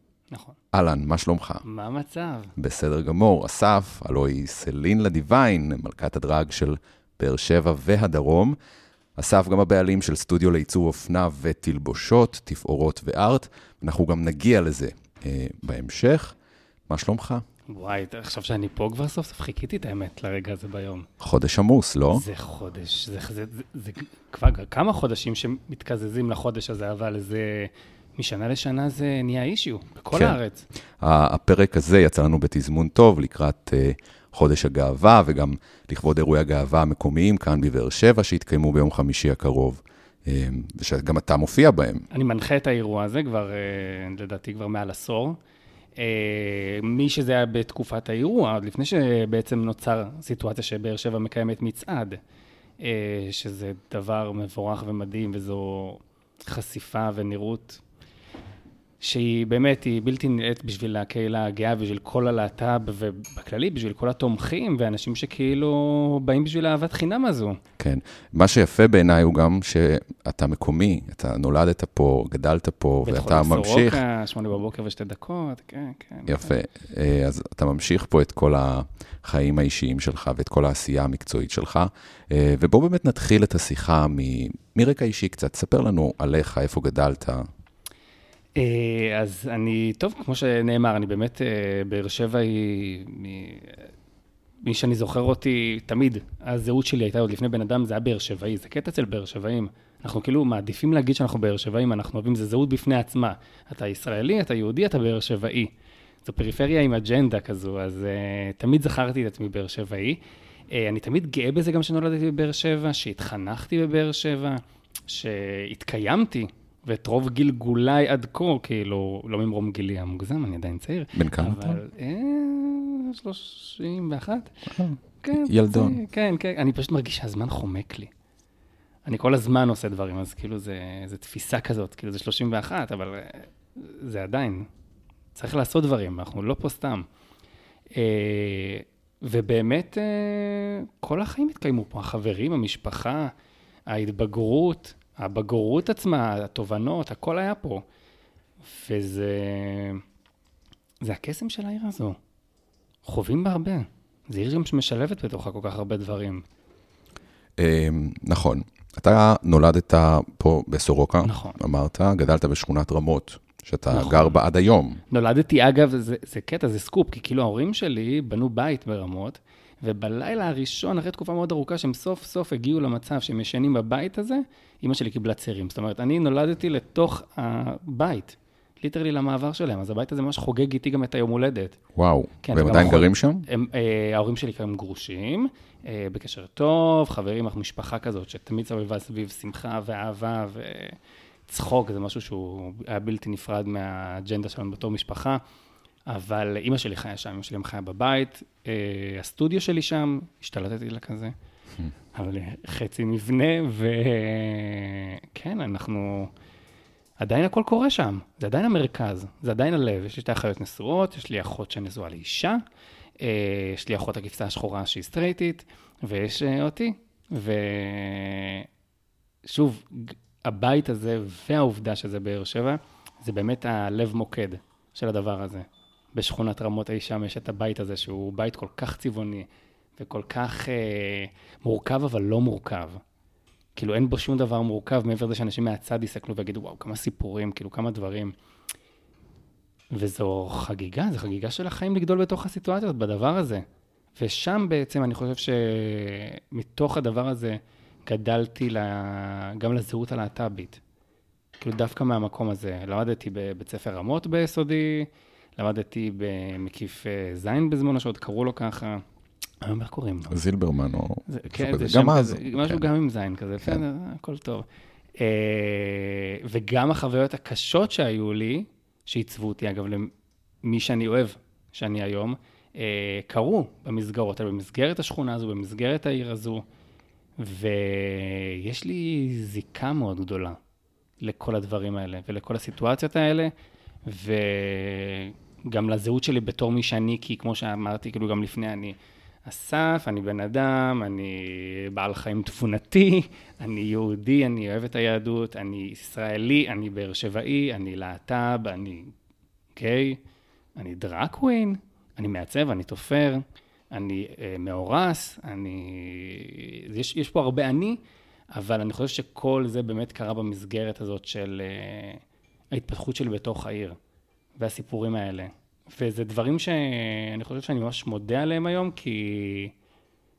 נכון. אהלן, מה שלומך? מה המצב? בסדר גמור. אסף, הלוא היא סלין לדיוויין, מלכת הדרג של באר שבע והדרום. אסף גם הבעלים של סטודיו לייצור אופנה ותלבושות, תפאורות וארט. אנחנו גם נגיע לזה אה, בהמשך. מה שלומך? וואי, עכשיו שאני פה כבר סוף סוף חיכיתי את האמת לרגע הזה ביום. חודש עמוס, לא? זה חודש, זה, זה, זה, זה כבר כמה חודשים שמתקזזים לחודש הזה, אבל זה, משנה לשנה זה נהיה אישיו, בכל כן. הארץ. הפרק הזה יצא לנו בתזמון טוב לקראת אה, חודש הגאווה, וגם לכבוד אירועי הגאווה המקומיים כאן בבאר שבע, שהתקיימו ביום חמישי הקרוב, אה, ושגם אתה מופיע בהם. אני מנחה את האירוע הזה כבר, אה, לדעתי, כבר מעל עשור. אה, מי שזה היה בתקופת האירוע, עוד לפני שבעצם נוצר סיטואציה שבאר שבע מקיימת מצעד, שזה דבר מבורך ומדהים, וזו חשיפה ונראות שהיא באמת, היא בלתי נראית בשביל הקהילה הגאה, בשביל כל הלהט"ב, ובכללי בשביל כל התומכים, ואנשים שכאילו באים בשביל אהבת חינם הזו. כן. מה שיפה בעיניי הוא גם שאתה מקומי, אתה נולדת פה, גדלת פה, ואתה ממשיך... בית חולים סורוקה, שמונה בבוקר ושתי דקות, כן, כן. יפה. אה, אז אתה ממשיך פה את כל החיים האישיים שלך ואת כל העשייה המקצועית שלך. אה, ובואו באמת נתחיל את השיחה מ- מרקע אישי קצת. ספר לנו עליך, איפה גדלת. אה, אז אני, טוב, כמו שנאמר, אני באמת, אה, באר שבע היא, מי שאני זוכר אותי, תמיד, הזהות שלי הייתה עוד לפני בן אדם, זה היה באר שבעי, זה קטע אצל באר שבעים. אנחנו כאילו מעדיפים להגיד שאנחנו באר שבעים, אנחנו אוהבים, זה זהות בפני עצמה. אתה ישראלי, אתה יהודי, אתה באר שבעי. זו פריפריה עם אג'נדה כזו, אז uh, תמיד זכרתי את עצמי באר שבעי. Uh, אני תמיד גאה בזה גם שנולדתי בבאר שבע, שהתחנכתי בבאר שבע, שהתקיימתי, ואת רוב גלגוליי עד כה, כאילו, לא ממרום גילי המוגזם, אני עדיין צעיר. בן כמה אתה? אבל, אה, 31? כן. ילדון. זה- כן, כן, אני פשוט מרגיש שהזמן חומק לי. אני כל הזמן עושה דברים, אז כאילו זה, זה תפיסה כזאת, כאילו זה 31, אבל אה, זה עדיין, צריך לעשות דברים, אנחנו לא פה סתם. אה, ובאמת, אה, כל החיים התקיימו פה, החברים, המשפחה, ההתבגרות, הבגרות עצמה, התובנות, הכל היה פה. וזה... זה הקסם של העיר הזו. חווים בה הרבה. זו עיר גם שמשלבת בתוכה כל כך הרבה דברים. אה, נכון. אתה נולדת פה בסורוקה, נכון. אמרת, גדלת בשכונת רמות, שאתה נכון. גר בה עד היום. נולדתי, אגב, זה, זה קטע, זה סקופ, כי כאילו ההורים שלי בנו בית ברמות, ובלילה הראשון, אחרי תקופה מאוד ארוכה, שהם סוף סוף הגיעו למצב שהם ישנים בבית הזה, אימא שלי קיבלה צירים. זאת אומרת, אני נולדתי לתוך הבית, ליטרלי למעבר שלהם, אז הבית הזה ממש חוגג איתי גם את היום הולדת. וואו. כן, והם עדיין גרים שם? הם, אה, ההורים שלי כיום גרושים, אה, בקשר טוב, חברים, אנחנו משפחה כזאת שתמיד סובבה סביב שמחה ואהבה וצחוק, זה משהו שהוא היה בלתי נפרד מהאג'נדה שלנו בתור משפחה. אבל אימא שלי חיה שם, אימא שלי גם חיה בבית, אה, הסטודיו שלי שם, השתלטתי לה כזה, אבל אה, חצי מבנה, וכן, אנחנו... עדיין הכל קורה שם, זה עדיין המרכז, זה עדיין הלב. יש לי שתי אחיות נשואות, יש לי אחות שנשואה לאישה, אה, יש לי אחות הכבשה השחורה שהיא סטרייטית, ויש אה, אותי. ושוב, הבית הזה והעובדה שזה באר שבע, זה באמת הלב מוקד של הדבר הזה. בשכונת רמות אי שם יש את הבית הזה, שהוא בית כל כך צבעוני וכל כך אה, מורכב, אבל לא מורכב. כאילו אין בו שום דבר מורכב מעבר לזה שאנשים מהצד יסתכלו ויגידו, וואו, כמה סיפורים, כאילו כמה דברים. וזו חגיגה, זו חגיגה של החיים לגדול בתוך הסיטואציה הזאת, בדבר הזה. ושם בעצם אני חושב שמתוך הדבר הזה גדלתי לה... גם לזהות הלהט"בית. כאילו דווקא מהמקום הזה. למדתי בבית ספר רמות ביסודי, למדתי במקיף אה, זין בזמנו, שעוד קראו לו ככה. היום איך קוראים לו? זילברמן או זה, כן. זה גם שם אז. כזה, משהו כן. גם עם זין כזה, בסדר, הכל טוב. אה, וגם החוויות הקשות שהיו לי, שעיצבו אותי, אגב, למי שאני אוהב, שאני היום, אה, קרו במסגרות במסגרת השכונה הזו, במסגרת העיר הזו, ויש לי זיקה מאוד גדולה לכל הדברים האלה ולכל הסיטואציות האלה, וגם לזהות שלי בתור מי שאני, כי כמו שאמרתי, כאילו גם לפני, אני אסף, אני בן אדם, אני בעל חיים תבונתי, אני יהודי, אני אוהב את היהדות, אני ישראלי, אני באר שבעי, אני להט"ב, אני גיי, אני דראקווין, אני מעצב, אני תופר, אני אה, מאורס, אני... יש, יש פה הרבה אני, אבל אני חושב שכל זה באמת קרה במסגרת הזאת של אה, ההתפתחות שלי בתוך העיר, והסיפורים האלה. וזה דברים שאני חושב שאני ממש מודה עליהם היום, כי